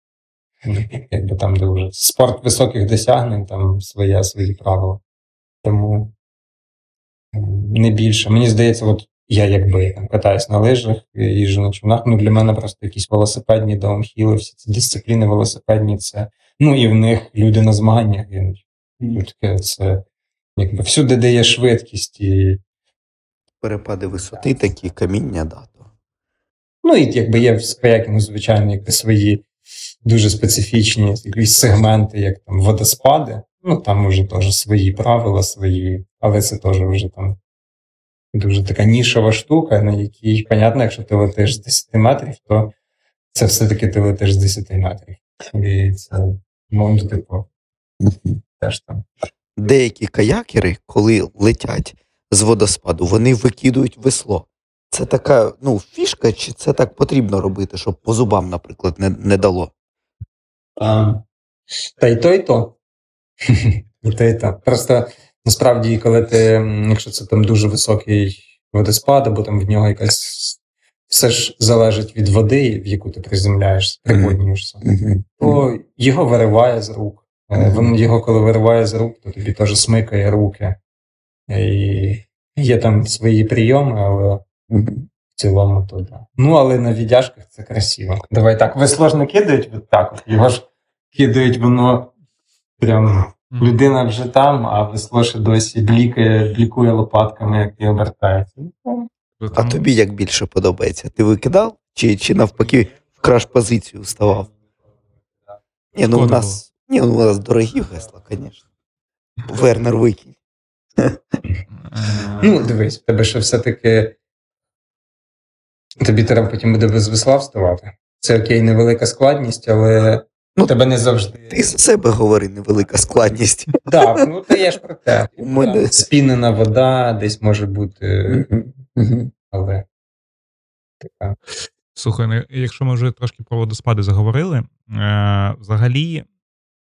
якби там, де вже спорт високих досягнень, там своє свої правила. Тому не більше. Мені здається, от я якби там катаюсь на лижах, їжджу на човнах, ну для мене просто якісь велосипедні даунхіли, всі ці дисципліни велосипедні, це ну і в них люди на змаганнях. Ну, таке це якби всюди, де є швидкість і Перепади висоти, такі каміння, да. Ну, і якби є в каякінгу, звичайно, якби свої дуже специфічні якісь сегменти, як там водоспади. Ну, там вже теж свої правила, свої, але це теж вже там дуже така нішова штука, на якій, понятно, якщо ти летиш з 10 метрів, то це все-таки ти летиш з 10 метрів. І це, ну, типу, теж там. Деякі каякери, коли летять з водоспаду, вони викидують весло. Це така ну, фішка, чи це так потрібно робити, щоб по зубам, наприклад, не, не дало? А, та й то, і то. І то, і то. Просто насправді, коли ти, якщо це там дуже високий водоспад, або там в нього якась все ж залежить від води, в яку ти приземляєшся, приподнюєшся, то його вириває з рук. Е, Він його, коли вириває з рук, то тобі теж смикає руки. І є там свої прийоми, але в цілому то да. Ну, але на віддяжках це красиво. Давай так, весло ж не кидають от так. Його ж кидають, воно прям людина вже там, а весло ще досі блікає, блікує лопатками, як і обертається. Ну, А тобі як більше подобається? Ти викидав? Чи, чи навпаки в краш позицію вставав? Ні, ну у нас, ні, ну у нас дорогі весла, звісно. Вернер викинь. Ну, дивись, в тебе ще все-таки. Тобі треба потім буде без весла вставати. Це окей, невелика складність, але Ну, тебе не завжди. Ти за себе говори, невелика складність. Так, ну то є ж про те. Мене- Спінена вода десь може бути, але така. Слухай, ну, якщо ми вже трошки про водоспади заговорили, е, взагалі,